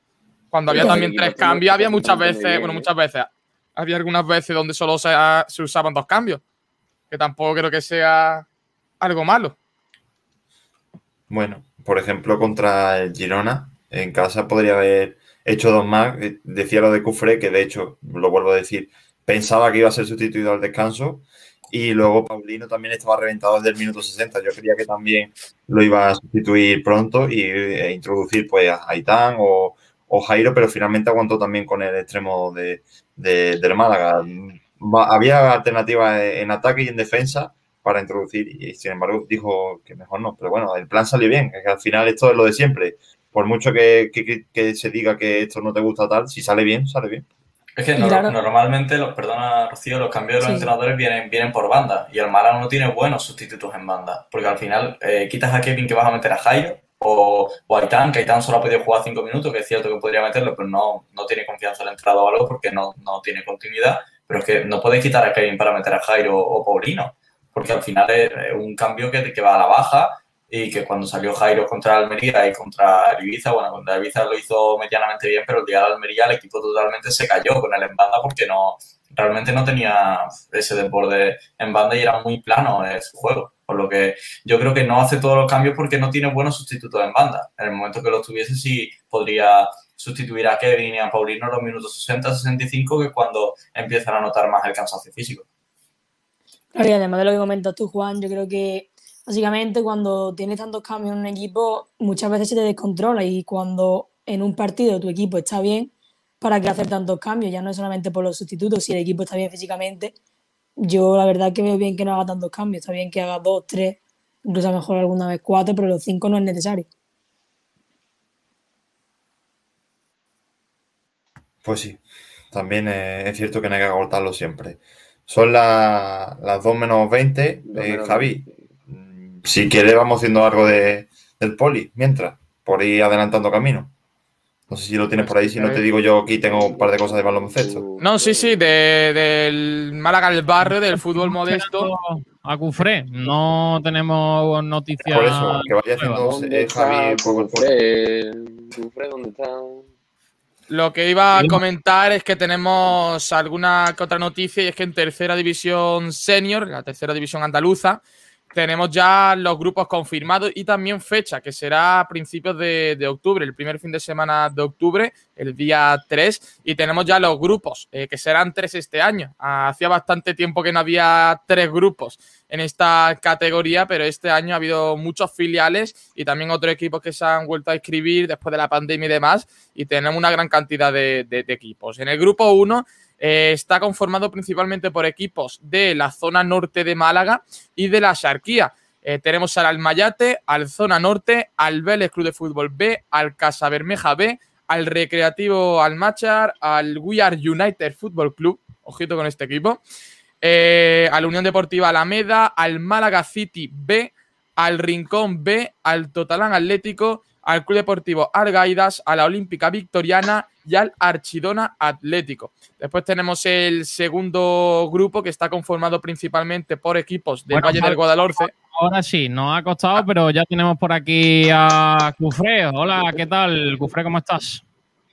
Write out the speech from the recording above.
Cuando había también tres cambios, había muchas veces, bueno, muchas veces, había algunas veces donde solo se, se usaban dos cambios, que tampoco creo que sea algo malo. Bueno, por ejemplo, contra el Girona, en casa podría haber hecho dos más. Eh, Decía lo de Cufré, que de hecho, lo vuelvo a decir, pensaba que iba a ser sustituido al descanso. Y luego Paulino también estaba reventado desde el minuto 60. Yo creía que también lo iba a sustituir pronto y e introducir pues a Aitán o, o Jairo, pero finalmente aguantó también con el extremo de, de- del Málaga. Va- había alternativas en ataque y en defensa para introducir y sin embargo dijo que mejor no. Pero bueno, el plan salió bien, es que al final esto es lo de siempre. Por mucho que, que- que- se diga que esto no te gusta tal, si sale bien, sale bien. Es que no- claro. normalmente, los, perdona Rocío, los cambios de los Sí. entrenadores vienen, vienen por banda y el Málaga no tiene buenos sustitutos en banda, porque al final eh, quitas a Kevin que vas a meter a Jairo o, o a Aitán, que Aitán solo ha podido jugar cinco minutos, que es cierto que podría meterlo, pero no, no tiene confianza el entrenador o algo porque no, no tiene continuidad, pero es que no puedes quitar a Kevin para meter a Jairo o Paulino, porque al final es un cambio que, que va a la baja y que cuando salió Jairo contra Almería y contra el Ibiza, bueno, contra el Ibiza lo hizo medianamente bien, pero el día de Almería el equipo totalmente se cayó con él en banda porque no realmente no tenía ese desborde en banda y era muy plano eh, su juego. Por lo que yo creo que no hace todos los cambios porque no tiene buenos sustitutos en banda. En el momento que los tuviese sí podría sustituir a Kevin y a Paulino en los minutos 60-65 que es cuando empiezan a notar más el cansancio físico. Además de lo que comentas tú, Juan, yo creo que básicamente cuando tienes tantos cambios en un equipo, muchas veces se te descontrola y cuando en un partido tu equipo está bien, ¿para qué hacer tantos cambios? Ya no es solamente por los sustitutos, si el equipo está bien físicamente, yo la verdad que veo bien que no haga tantos cambios, está bien que haga dos, tres, incluso a lo mejor alguna vez cuatro, pero los cinco no es necesario. Pues sí, también eh, es cierto que no hay que agotarlo siempre. Son la- las 2 menos 20. Dos Eh, menos Javi, mm, si quieres vamos haciendo algo de, del poli, mientras, por ir adelantando camino. No sé si lo tienes por ahí, si no te digo yo aquí tengo un par de cosas de baloncesto. No, sí, sí, de- del Málaga al barrio, del fútbol modesto. A Cufré, no tenemos noticias. Por eso, que vaya haciendo nuevas. ¿Dónde eh, Javi está un poco el poli. Cufré? Cufré, ¿dónde está? Lo que iba a comentar es que tenemos alguna que otra noticia y es que en tercera división senior, la tercera división andaluza, tenemos ya los grupos confirmados y también fecha, que será a principios de, octubre, el primer fin de semana de octubre, el día 3, y tenemos ya los grupos, eh, que serán tres este año. Hacía bastante tiempo que no había tres grupos en esta categoría, pero este año ha habido muchos filiales y también otros equipos que se han vuelto a inscribir después de la pandemia y demás, y tenemos una gran cantidad de, de- de equipos. En el grupo 1 eh, está conformado principalmente por equipos de la zona norte de Málaga y de la Xarquía. Eh, tenemos al Almayate, al Zona Norte, al Vélez Club de Fútbol B, al Casa Bermeja B, al Recreativo Almachar, al We Are United Fútbol Club, ojito con este equipo, eh, a la Unión Deportiva Alameda, al Málaga City B, al Rincón B, al Totalán Atlético, al Club Deportivo Argaidas, a la Olímpica Victoriana y al Archidona Atlético. Después tenemos el segundo grupo que está conformado principalmente por equipos del Bueno, Valle del Guadalhorce. Ahora sí, nos ha costado, pero ya tenemos por aquí a Cufré. Hola, ¿qué tal? Cufré, ¿cómo estás?